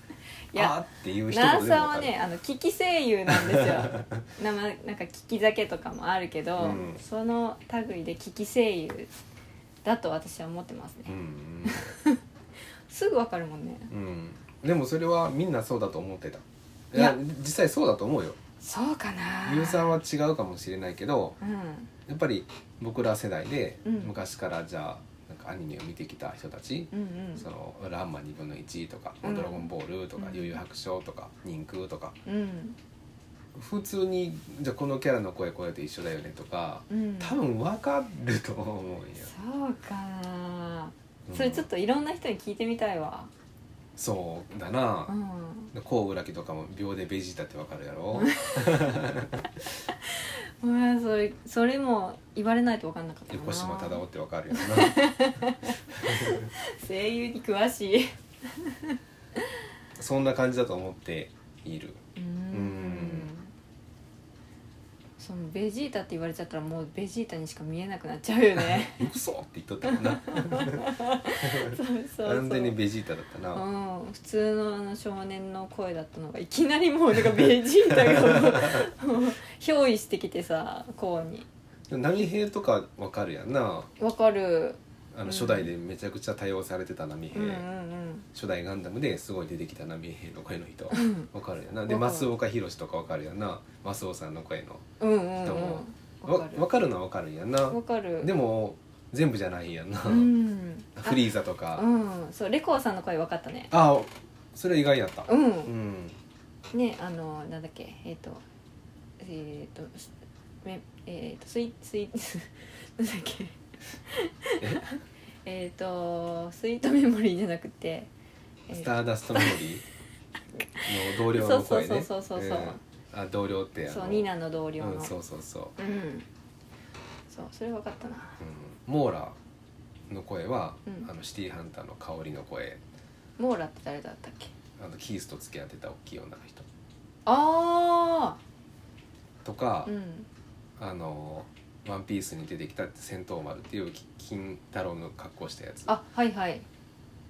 いやあーっていう一言でナもー分さんはかるねあの聞き声優なんですよ なまなんか聞き酒とかもあるけど、うんその類で聞き声優だと私は思ってますね、うんすぐわかるもんねうんうんでもそれはみんなそうだと思ってたいいやや実際そうだと思うよそうかなゆうさんは違うかもしれないけどうんやっぱり僕ら世代でうん昔からじゃあなんかアニメを見てきた人たち、うんうんその「ランマ2分の1」とか「うんドラゴンボール」とかう「ん悠々白書」とか「人空」とかうん普通にじゃあこのキャラの声これと一緒だよねとかうん多分わかると思うんよ、そうかな、うんそれちょっといろんな人に聞いてみたいわそうだうなんコウウラキとかも秒でベジータってわかるやろごめんそれそれも言われないと分かんなかったな横島忠夫ってわかるやろな声優に詳しいそんな感じだと思っているうーんそのベジータって言われちゃったらもうベジータにしか見えなくなっちゃう よね「嘘!」って言っとった もんなそうそうそう完全にベジータだったなうん、普通のあの少年の声だったのがいきなりもうなんかベジータがも うもう憑依してきてさこうに波平とかわかるやんなわかる、あうんの初代でめちゃくちゃ多用されてた波平、うんうん初代ガンダムですごい出てきた波平の声の人うんわかるやんなでわかる増岡宏とかわかるやんな増尾さんの声のうんうんでもうんわわかわるかるのはわかるんやんなわかるでも全部じゃないやんな、うんフリーザとあか、うんそうレコーさんの声わかったねあそれ意外やったううん、んねあのなんだっけえっ、とえっ、とすめえっ、とスイスイ なんだっけ えっとスイートメモリーじゃなくて、えースターダストメモリーの同僚の声ねそうそうそうそうそううんあ同僚ってあそうニーナの同僚の、うん、そそううそうそう、そうそれ分かったなうん、モーラの声は、うんあのシティハンターの香りの声モーラって誰だったっけあのキースと付き合ってた大きい女の人あとかあ、うんあのワンピースに出てきた戦闘丸っていうき金太郎の格好したやつああはいはい